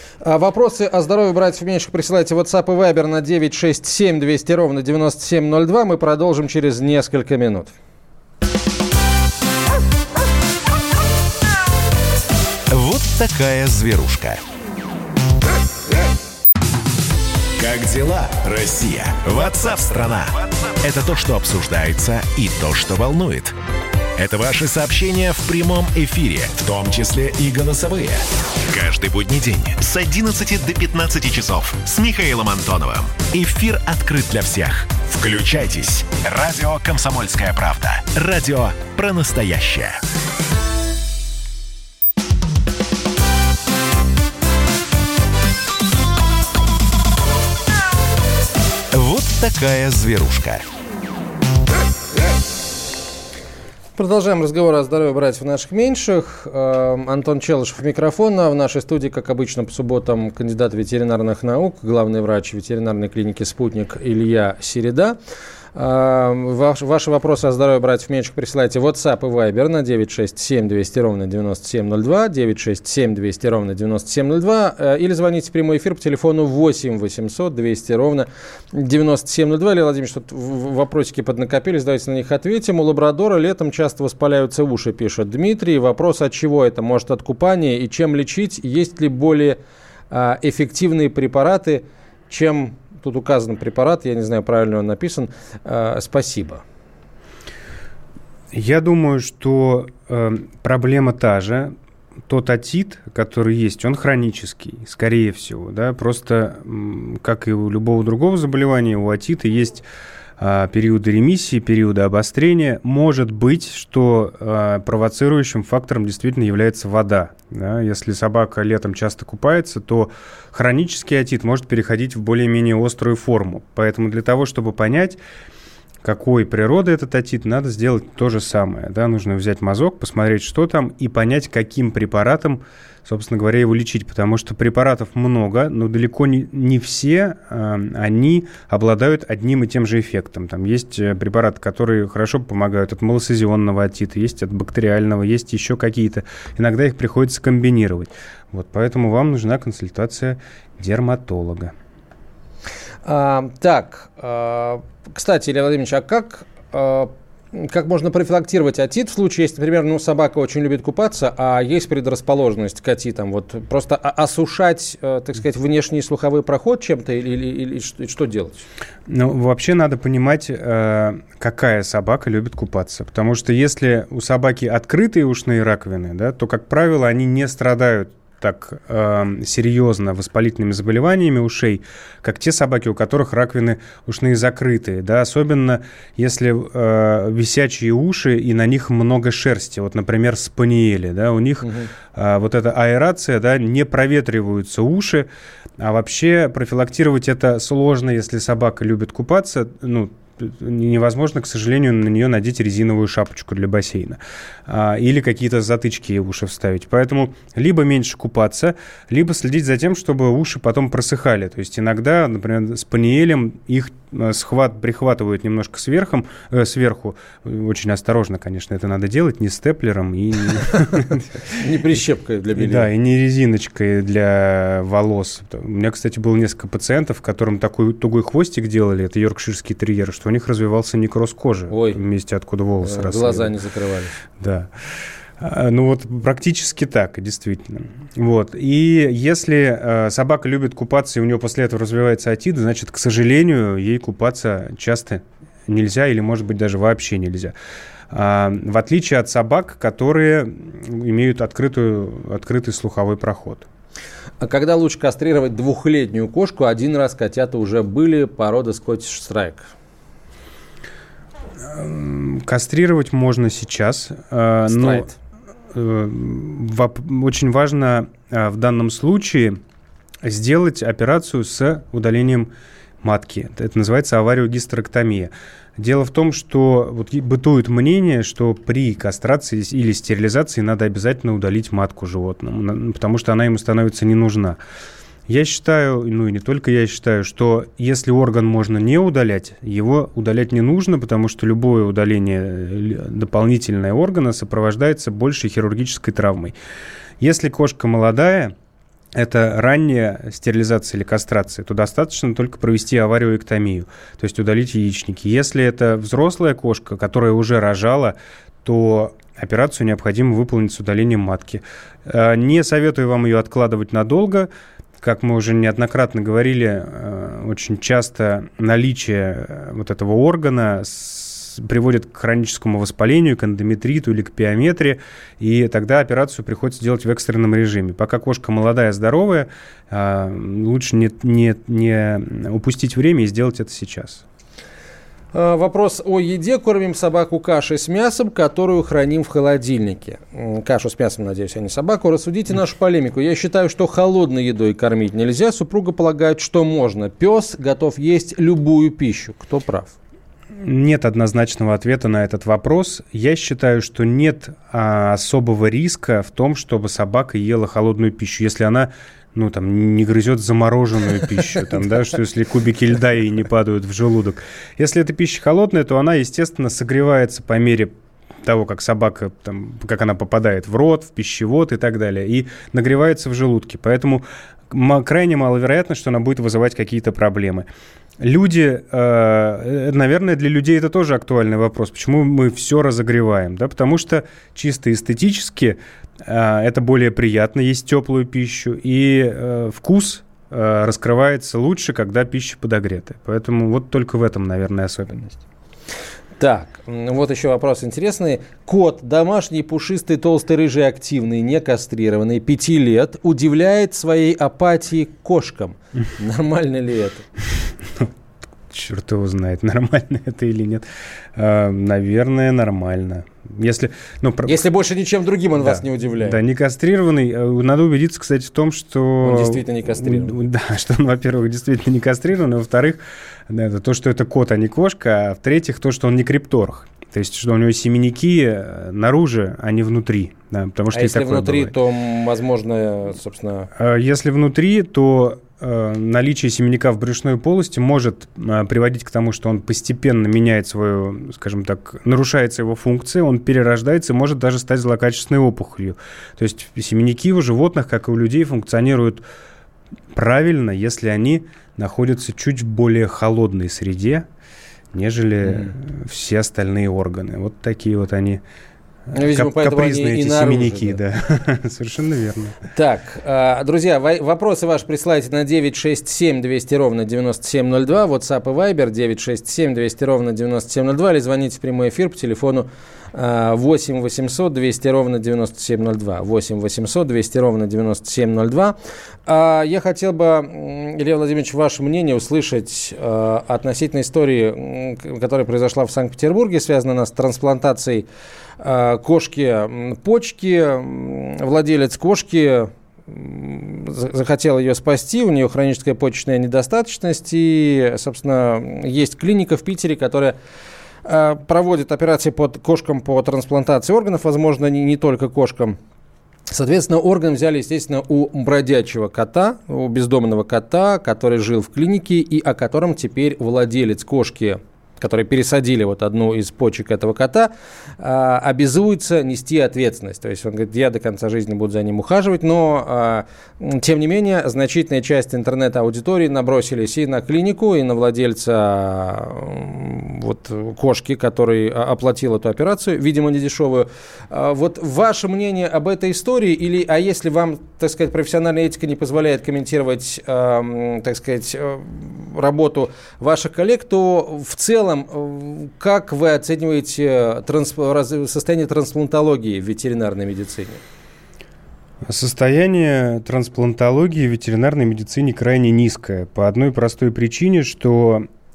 А вопросы о здоровье братьев меньших присылайте в WhatsApp и Viber на 967 200 ровно 9702. Мы продолжим через несколько минут. Вот такая зверушка. Как дела, Россия? Ватсап-страна! Это то, что обсуждается и то, что волнует. Это ваши сообщения в прямом эфире, в том числе и голосовые. Каждый будний день с 11 до 15 часов с Михаилом Антоновым. Эфир открыт для всех. Включайтесь. Радио «Комсомольская правда». Радио про настоящее. Такая зверушка. Продолжаем разговор о здоровье братьев наших меньших. Эм, Антон Челышев микрофона. В нашей студии, как обычно, по субботам кандидат ветеринарных наук, главный врач ветеринарной клиники «Спутник» Илья Середа. Ваш, ваши вопросы о здоровье братьев меньших присылайте в WhatsApp и Viber на 967 200 ровно 9702, 967 200 ровно 9702, э, или звоните в прямой эфир по телефону 8 800 200 ровно 9702. Илья Владимирович, тут вопросики поднакопились, давайте на них ответим. У лабрадора летом часто воспаляются уши, пишет Дмитрий. Вопрос, от чего это? Может, от купания? И чем лечить? Есть ли более а, эффективные препараты, чем Тут указан препарат, я не знаю, правильно он написан. Э, спасибо. Я думаю, что э, проблема та же. Тот отит, который есть, он хронический, скорее всего. Да? Просто, как и у любого другого заболевания, у отита есть а, периоды ремиссии, периоды обострения. Может быть, что а, провоцирующим фактором действительно является вода. Да? Если собака летом часто купается, то хронический отит может переходить в более-менее острую форму. Поэтому для того, чтобы понять, какой природы этот отит, надо сделать то же самое. Да? Нужно взять мазок, посмотреть, что там, и понять, каким препаратом собственно говоря, его лечить, потому что препаратов много, но далеко не, не все э, они обладают одним и тем же эффектом. Там есть э, препараты, которые хорошо помогают от малосезионного отита, есть от бактериального, есть еще какие-то. Иногда их приходится комбинировать. Вот, поэтому вам нужна консультация дерматолога. А, так, а, кстати, Илья Владимирович, а как а, как можно профилактировать отит в случае, если, например, ну, собака очень любит купаться, а есть предрасположенность к отитам? Вот просто осушать, э, так сказать, внешний слуховой проход чем-то или, или, или что, что делать? Ну, вообще надо понимать, э, какая собака любит купаться. Потому что если у собаки открытые ушные раковины, да, то, как правило, они не страдают так э, серьезно воспалительными заболеваниями ушей, как те собаки, у которых раковины ушные закрытые, да, особенно если э, висячие уши и на них много шерсти, вот, например, спаниели, да, у них угу. э, вот эта аэрация, да, не проветриваются уши, а вообще профилактировать это сложно, если собака любит купаться, ну, невозможно, к сожалению, на нее надеть резиновую шапочку для бассейна а, или какие-то затычки в уши вставить. Поэтому либо меньше купаться, либо следить за тем, чтобы уши потом просыхали. То есть иногда, например, с паниелем их Э, схват прихватывают немножко сверху, э, сверху. Очень осторожно, конечно, это надо делать, не степлером и... Не прищепкой для белья. Да, и не резиночкой для волос. У меня, кстати, было несколько пациентов, которым такой тугой хвостик делали, это йоркширские терьеры, что них развивался некроз кожи в месте, откуда волосы росли. Глаза не закрывались. Да. А, ну вот практически так, действительно. Вот. И если э, собака любит купаться, и у нее после этого развивается отит, значит, к сожалению, ей купаться часто нельзя или, может быть, даже вообще нельзя. А, в отличие от собак, которые имеют открытую, открытый слуховой проход. А когда лучше кастрировать двухлетнюю кошку? Один раз котята уже были породы Скоттиш Страйк. Кастрировать можно сейчас. Э, но, Э, очень важно э, в данном случае сделать операцию с удалением матки. Это называется авариогистерэктомия. Дело в том, что вот бытует мнение, что при кастрации или стерилизации надо обязательно удалить матку животному, потому что она ему становится не нужна. Я считаю, ну и не только я считаю, что если орган можно не удалять, его удалять не нужно, потому что любое удаление э, дополнительного органа сопровождается большей хирургической травмой. Если кошка молодая, это ранняя стерилизация или кастрация, то достаточно только провести авариоэктомию, то есть удалить яичники. Если это взрослая кошка, которая уже рожала, то операцию необходимо выполнить с удалением матки. Э, не советую вам ее откладывать надолго, как мы уже неоднократно говорили, э, очень часто наличие э, вот этого органа приводит к хроническому воспалению, к эндометриту или к пиометрии, и тогда операцию приходится делать в экстренном режиме. Пока кошка молодая, здоровая, э, лучше не, не, не упустить время и сделать это сейчас. А, вопрос о еде. Кормим собаку кашей с мясом, которую храним в холодильнике. Кашу с мясом, надеюсь, а не собаку. Рассудите нашу полемику. Я считаю, что холодной едой кормить нельзя. Супруга полагает, что можно. Пес готов есть любую пищу. Кто прав? Нет однозначного ответа на этот вопрос. Я считаю, что нет а, особого риска в том, чтобы собака ела холодную пищу, если она ну, там, не грызет замороженную пищу, там, да, что если кубики льда ей не падают в желудок. Если эта пища холодная, то она, естественно, согревается по мере того, как собака, там, как она попадает в рот, в пищевод и так далее, и нагревается в желудке. Поэтому крайне маловероятно, что она будет вызывать какие-то проблемы. Люди, э, наверное, для людей это тоже актуальный вопрос. Почему мы все разогреваем? Да, потому что чисто эстетически э, это более приятно есть теплую пищу, и э, вкус раскрывается лучше, когда пища подогретая. Поэтому вот только в этом, наверное, особенность. Так, вот еще вопрос интересный. Кот, домашний, пушистый, толстый, рыжий, активный, не кастрированный, пяти лет, удивляет своей апатией кошкам. Нормально ли это? Черт его знает, нормально это или нет. А, наверное, нормально. Если, ну, Если больше ничем другим он да, вас не удивляет. Да, не кастрированный. Э, надо убедиться, кстати, в том, что... Он действительно не кастрированный. Да, что он, во-первых, действительно не кастрированный, во-вторых, это то, что это кот, а не кошка, а в-третьих, то, что он не крипторх. То есть, что у него семенники э, наружу, а не внутри. Да, потому что а если внутри, бывает. то, возможно, собственно... А если внутри, то э, наличие семенника в брюшной полости может э, приводить к тому, что он постепенно меняет свою, скажем так, нарушается его функция, он перерождается и может даже стать злокачественной опухолью. То есть семенники у животных, как и у людей, функционируют правильно, если они находятся чуть в более холодной среде, нежели mm-hmm. все остальные органы. Вот такие вот они ну, видимо, Кап- капризные эти наружу, семенники, да. да. Совершенно верно. Так, а, друзья, вопросы ваши присылайте на 967 200 ровно 9702, WhatsApp и Viber 967 200 ровно 9702, или звоните в прямой эфир по телефону 8 800 200 ровно 9702. 8 800 200 ровно 9702. А, я хотел бы, Илья Владимирович, ваше мнение услышать а, относительно истории, которая произошла в Санкт-Петербурге, связана она с трансплантацией а, кошки почки. Владелец кошки захотел ее спасти, у нее хроническая почечная недостаточность, и, собственно, есть клиника в Питере, которая Э, проводит операции под кошкам по трансплантации органов, возможно, не, не только кошкам. Соответственно, орган взяли, естественно, у бродячего кота, у бездомного кота, который жил в клинике и о котором теперь владелец кошки которые пересадили вот одну из почек этого кота, а, обязуется нести ответственность. То есть он говорит, я до конца жизни буду за ним ухаживать, но, а, тем не менее, значительная часть интернет-аудитории набросились и на клинику, и на владельца вот, кошки, который оплатил эту операцию, видимо, не дешевую. А, вот ваше мнение об этой истории, или, а если вам, так сказать, профессиональная этика не позволяет комментировать, так сказать, э, работу ваших коллег, то в целом целом, э, как вы оцениваете трансп... состояние трансплантологии в ветеринарной медицине? Состояние трансплантологии в ветеринарной медицине крайне низкое. По одной простой причине, что